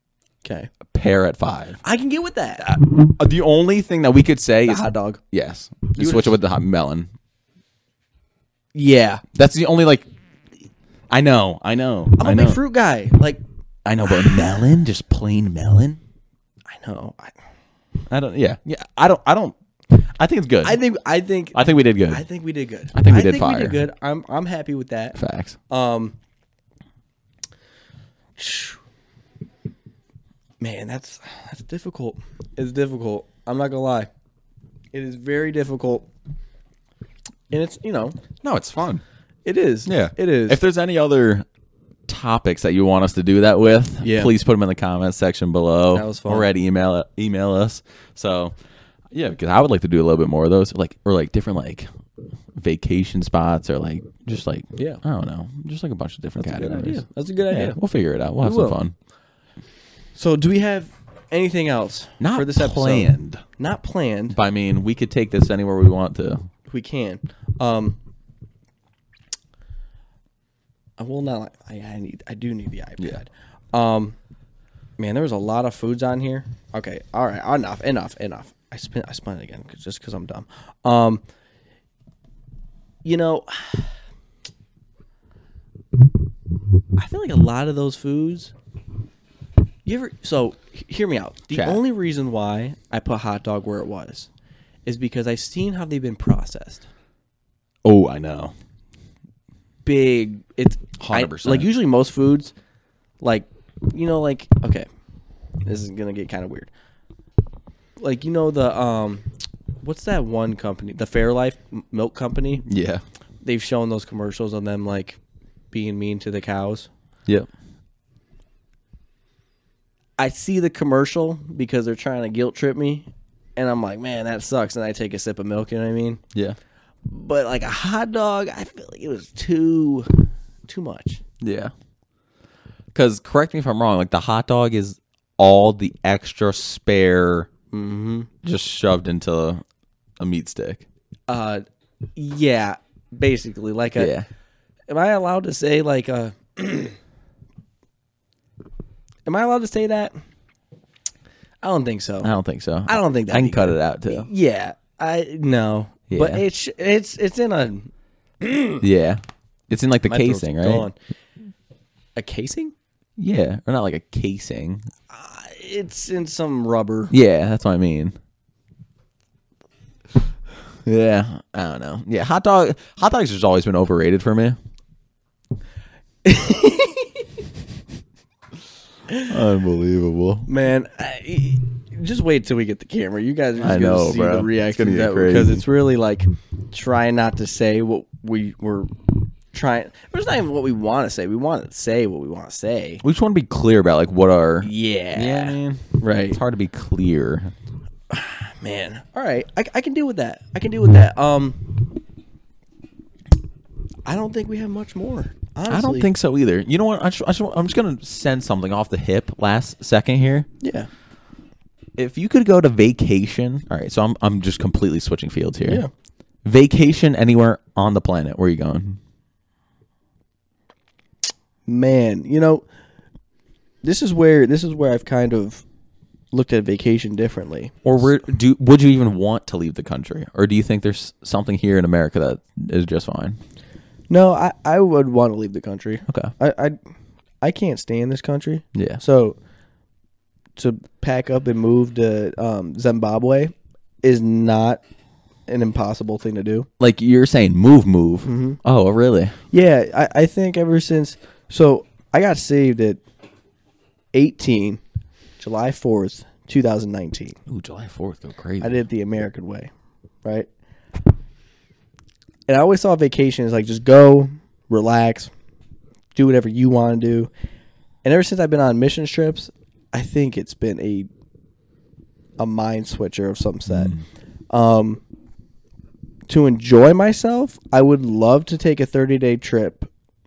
Okay. Pear at five. I can get with that. Uh, The only thing that we could say is hot dog. yes. You switch it with the hot melon. Yeah. That's the only like. I know. I know. I'm I a know. big fruit guy. Like I know, but melon, just plain melon. I know. I, I don't. Yeah. Yeah. I don't. I don't. I think it's good. I think I think I think we did good. I think we did good. I think we did We fire. did good. I'm I'm happy with that. Facts. Um Man, that's that's difficult. It's difficult. I'm not going to lie. It is very difficult. And it's, you know, No, it's fun. it is. Yeah, It is. If there's any other topics that you want us to do that with, Yeah. please put them in the comments section below. That was fun. Or at email email us. So yeah, because I would like to do a little bit more of those, like or like different like vacation spots or like just like Yeah. I don't know, just like a bunch of different That's a good categories. idea. That's a good Yeah, idea. we'll figure it out. We'll have We some will. fun. So, do we have anything else Not for this episode? planned. Not planned. But I mean, we could take this anywhere we want to. We can. Um I will not I, I need I do need the iPad. Um man, there was a lot of foods on here. Okay, all right, enough, enough, enof. I spin I spun it again 'cause- just cuz I'm dumb. Um you know I feel like a lot of those foods you ever so h- hear me out. The Chat. only reason why I put hot dog where it was is because I've seen how they've been processed. Oh, I know. Big, it's I- 100%. like usually most foods, like you know, like okay, this is gonna get kind of weird. Like you know the um, what's that one company, the Fairlife M- Milk Company? Yeah. They've shown those commercials on them like being mean to the cows. Yep. I see the commercial because they're trying to guilt trip me, and I'm like, man, that sucks. And I take a sip of milk. You know what I mean? Yeah. But like a hot dog, I feel like it was too, too much. Yeah. Because correct me if I'm wrong. Like the hot dog is all the extra spare, Mm-hmm. just shoved into a meat stick. Uh, yeah, basically, like a. Am I allowed to say like uh, a? am I allowed to say that? I don't think so. I don't think so. I don't think I can that'd cut it out too. yeah, I no, but Yeah. it's it's it's in a yeah, it's in like the my throat's casing, right? gone. A casing? Yeah, or not like a casing. It's in some rubber. Yeah, that's what I mean. Yeah, I don't know. Yeah, hot dog. Hot dogs has always been overrated for me. Unbelievable. Man, I, just wait till we get the camera. You guys are just I gonna know, see bro. the It's reaction gonna get because crazy. it's really like trying not to say what we were trying. But it's not even what we want to say. We want to say what we want to say. We just want to be clear about like what our Yeah, Yeah, I mean, Right. It's hard to be clear. man. All right, I, I can deal with that. I can deal with that. Um, I don't think we have much more. Honestly. I don't think so either. You know what? I just, I just, I'm just gonna send something off the hip last second here. Yeah. If you could go to vacation, all right. So I'm I'm just completely switching fields here. Yeah. Vacation anywhere on the planet? Where are you going? man you know this is where this is where i've kind of looked at vacation differently Or where do would you even want to leave the country? Or do you think there's something here in America that is just fine? no i i would want to leave the country Okay. i i, I can't stay in this country Yeah. so to pack up and move to um, zimbabwe is not an impossible thing to do Like you're saying, move, move. Mm-hmm. Oh, really? yeah i i think ever since so i got saved at 18 july 4th 2019 Ooh, July Fourth, go crazy. I did it the American way, right? and I always saw vacation as like just go, relax, do whatever you want to do. And ever since I've been on mission trips, I think it's been a a mind switcher of some set. Mm. Um, to enjoy myself, I would love to take a 30 day trip